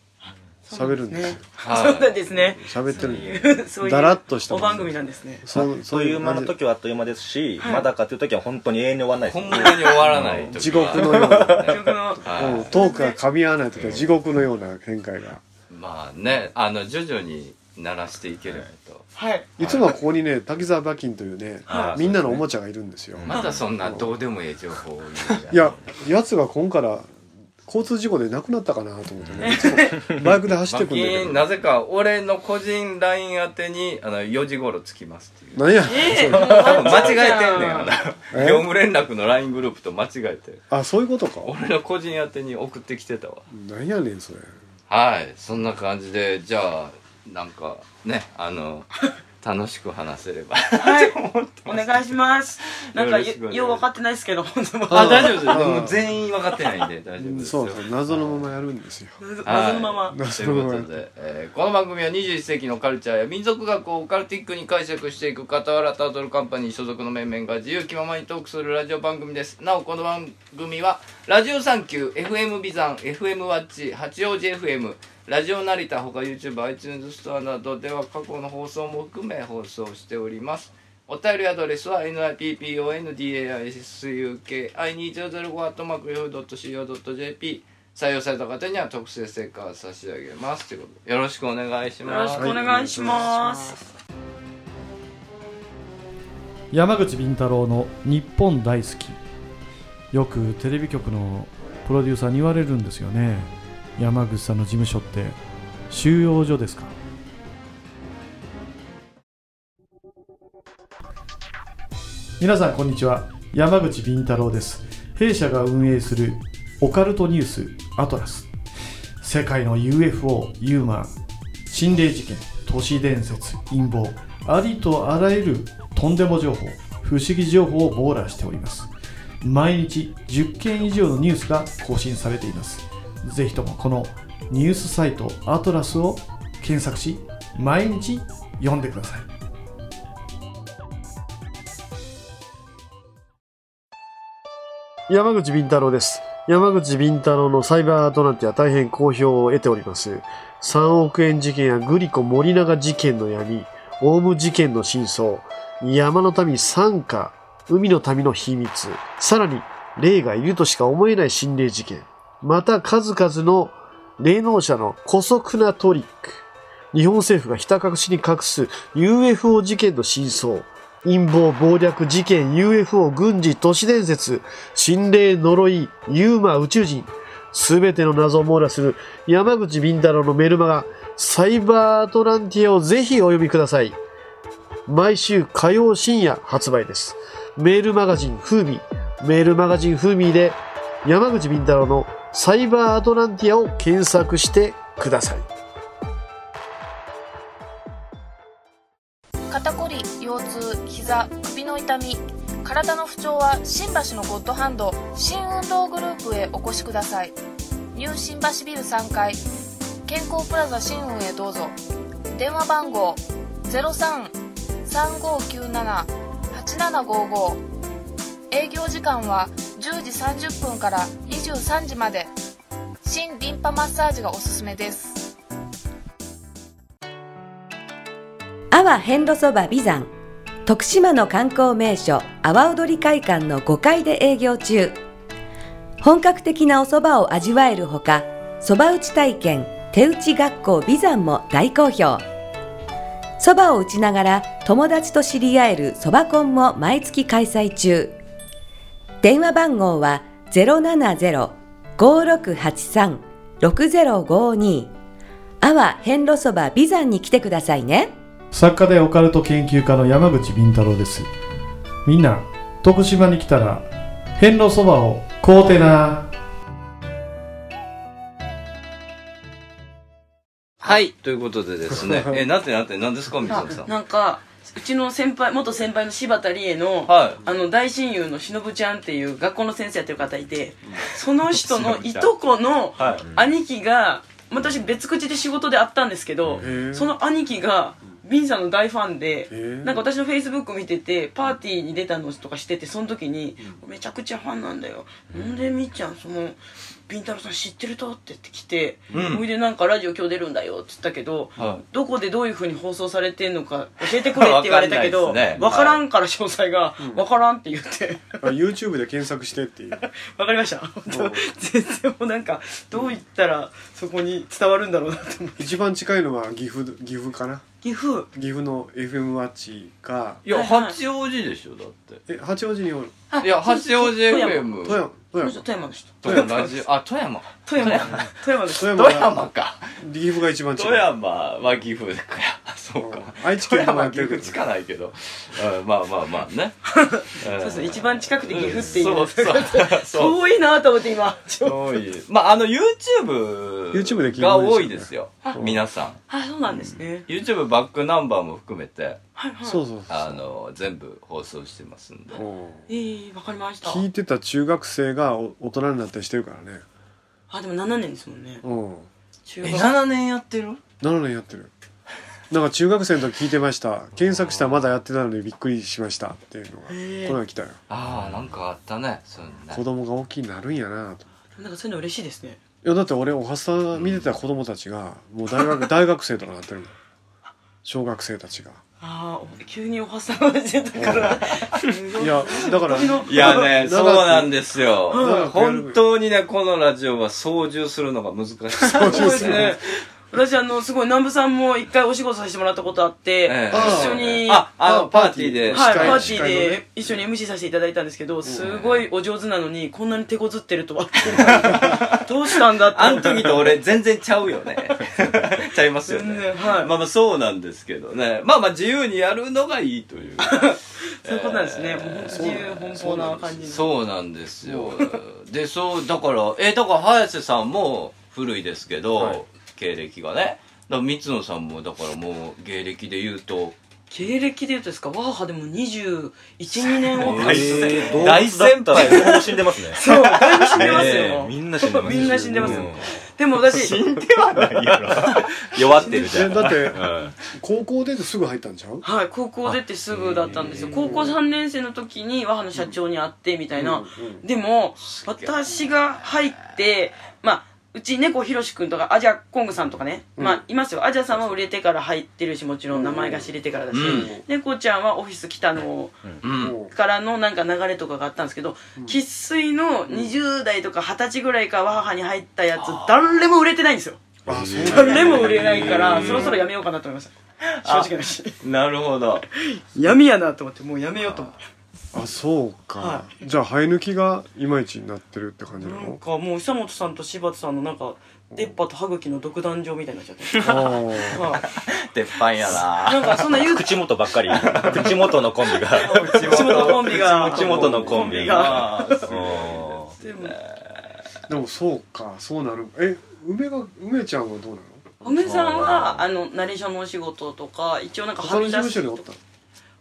あ喋るんですよいそうなんですね 喋ってるんでそういうだらっとしたお番組なんですねそうそういう間の時はあっという間ですし、まだかという時は本当に永遠に終わらないでほすんまに終わらない時地獄のような結局はのうんいトークが噛み合わない時は地獄のような展開がまあねあの徐々に鳴らしていければとはいいつもはここにね滝沢馬琴というねはいみんなのおもちゃがいるんですよまだそんなどうでもいい情報を言うじゃんいややつが今から交通事故で亡くなったかなと思ってねいつもバイクで走ってくんだ けマキどなぜか俺の個人 LINE 宛てにあの4時頃着きますっていう何やええ多分間違えてんねんあ のえ業務連絡の LINE グループと間違えてあそういうことか俺の個人宛てに送ってきてたわ何やねんそれはいそんな感じでじゃあなんかねあ の楽しく話せればはい、お願いします。なんかよろしくお願いしますよ、よう分かってないですけど、本当ああ大丈夫ですであ も全員分かってないんで大丈夫ですそうそう謎のまままやるんですよ謎のまま。 ということで、えーこの番組は21世紀のカルチャーや民族学をオカルティックに解釈していく傍らタートルカンパニー所属の面々が自由気ままにトークするラジオ番組ですなおこの番組はラジオサンキュー FM ビザン FM ワッチ八王子 FM ラジオ成田ほか YouTube、iTunes ストアなどでは過去の放送も含め放送しております。お便りアドレスは nippondaisuki2005-yahoo.co.jp 採用された方には特製ステッカーを差し上げます。ということで、よろしくお願いしよろましす。くお願いします。山口敏太郎の日本大好きよくテレビ局のプロデューサーに言われるんですよね山口さんの事務所って収容所ですか皆さんこんにちは山口敏太郎です弊社が運営するオカルトニュースアトラス世界の UFO ユーマン心霊事件都市伝説陰謀ありとあらゆるとんでも情報不思議情報を網羅しております毎日10件以上のニュースが更新されていますぜひともこのニュースサイトアトラスを検索し毎日読んでください山口敏太郎です。山口敏太郎のサイバーアトランティア大変好評を得ております。3億円事件やグリコ森永事件の闇、オウム事件の真相、山の民参加、海の民の秘密、さらに霊がいるとしか思えない心霊事件、また数々の霊能者の古速なトリック、日本政府がひた隠しに隠す UFO 事件の真相、陰謀、暴略、事件、UFO、軍事、都市伝説、心霊、呪い、ユーマ、宇宙人、すべての謎を網羅する山口敏太郎のメルマガ、サイバーアトランティアをぜひお読みください。毎週火曜深夜発売です。メールマガジンフーミー、メールマガジンフーミーで山口敏太郎のサイバーアトランティアを検索してください。肩こり腰痛膝首の痛み体の不調は新橋のゴッドハンド新運動グループへお越しくださいニュー新橋ビル3階健康プラザ新運へどうぞ電話番号0335978755営業時間は10時30分から23時まで新リンパマッサージがおすすめです阿波遍路そば美山徳島の観光名所阿波踊り会館の5階で営業中本格的なお蕎麦を味わえるほか蕎麦打ち体験手打ち学校美山も大好評蕎麦を打ちながら友達と知り合える蕎麦コンも毎月開催中電話番号は070-5683-6052阿波遍路そば美山に来てくださいね作家でオカルト研究家の山口敏太郎ですみんな徳島に来たら遍路そばを買うてなはい、ということでですね、え、なんてなんて、なんですか、水野さん。なんかうちの先輩元先輩の柴田理恵の、はいあの大親友のしのぶちゃんっていう学校の先生やってる方いて、その人のいとこのはい兄貴が、まあ私別口で仕事で会ったんですけど、その兄貴がビンさんの大ファンで、なんか私のフェイスブック見ててパーティーに出たのとかしててその時に、めちゃくちゃファンなんだよ、なんでみっちゃんそのビンタロウさん知ってるとって言ってきて、うんほいでなんかラジオ今日出るんだよって言ったけど、はいどこでどういうふうに放送されてんのか教えてくれって言われたけど わかんわないですねからんから詳細がわからんって言って YouTube で検索してっていう。わかりました本当全然もうなんかどう言ったらそこに伝わるんだろうなと思って一番近いのは岐阜、岐阜かな。岐阜岐阜の FM ワッチが、いや、はいはい八王子でしょ、だって。え、八王子におる。いや、八王子富山 FM。富山、富富山。山の人富山ラジオあ、富山。富山富山の人富富山山が、か。岐阜が一番近い。富山は岐阜だから。そうか。愛知富県でも山やはって岐るけ阜どつかないけど。うんまあまあまあね。 そうそうそう一番近くて岐阜っていうそうそう。そう。遠いなと思って今ちょ多い。まああの YouTube YouTube で岐阜ですよがね多いですよ。皆さん。あそうなんですね YouTube バックナンバーも含めて、そうそうそうあの、全部放送してますんで。うんえー、わかりました聞いてた中学生がお大人になったりしてるからね。あでも7年ですもんねうん。中え、学7年やってる7年やってる。なんか中学生の時聞いてました。検索したらまだやってたのにびっくりしましたっていうのが、こへえの間来たよ。ああ、なんかあったね。そういうのね子供が大きいなるんやなと。なんかそういうの嬉しいですねいやだって俺おはスタ見てた子供たちがもう大学大学生とかなってるもん小学生たちがああ急におはさまし てたからすごいいやだからいやね、長そくうなんですよ長。くやる本当にね、このラジオは操縦するのが難しい。操縦するのね。私あのすごい南部さんも一回お仕事させてもらったことあって、ええ一緒にあ、ああの、パーティーで。は司い、パ会ーティー司会のでね一緒に MC させていただいたんですけど、すごいお上手なのに、こんなに手こずってるとは。 どうしたんだって。あの時と俺全然ちゃうよね。ちゃいますよ全ね然、。はい。まあまあそうなんですけどね。まあまあ自由にやるのがいいという。そういうことなんですね。もう本当自由奔放な感じう。そうなんですよ。で、そう、だから、え、だから、早瀬さんも古いですけど、経歴がね。だから、三野さんも、だからもう、芸歴で言うと、経歴で言うとですか、わーはでも21、2年を大先輩えー大先輩もう死んでますねそう、だいぶ死んでますえよ。ーみんな死んでますみんな死んでますうでも 私、弱ってるじゃえんだってうん高校出てすぐ入ったんちゃうはい、高校出てすぐだったんですよ。高校3年生の時に和葉の社長に会ってみたいな。でも、私が入って、まあ、うち猫ひろしくんとか、アジャコングさんとかね、まあ、いますよ。アジャさんは売れてから入ってるし、もちろん名前が知れてからだし、うん猫ちゃんはオフィス来たのうん。もからのなんか流れとかがあったんですけど、生粋の20代とか20歳ぐらいから和葉に入ったやつ、誰も売れてないんですよ。うあそうなん誰も売れないから、そろそろやめようかなと思いました。正直な話。なるほど。闇やなと思ってもうやめようと思ってあそうか、はじゃあ生え抜きがいまいちになってるって感じななんのかもう久本さんと柴田さんのなんか出っ歯と歯茎の独壇場みたいになっちゃ ってあはい鉄板やななんかそんな言う口元ばっか り口元のコンビが口元コンビが口元のコンビがあーでもあでもそうかそうなるえ梅が梅ちゃんはどうなの梅さんはあのナレーションのお仕事とか一応なんか他の事張務り出し所にとおかったのい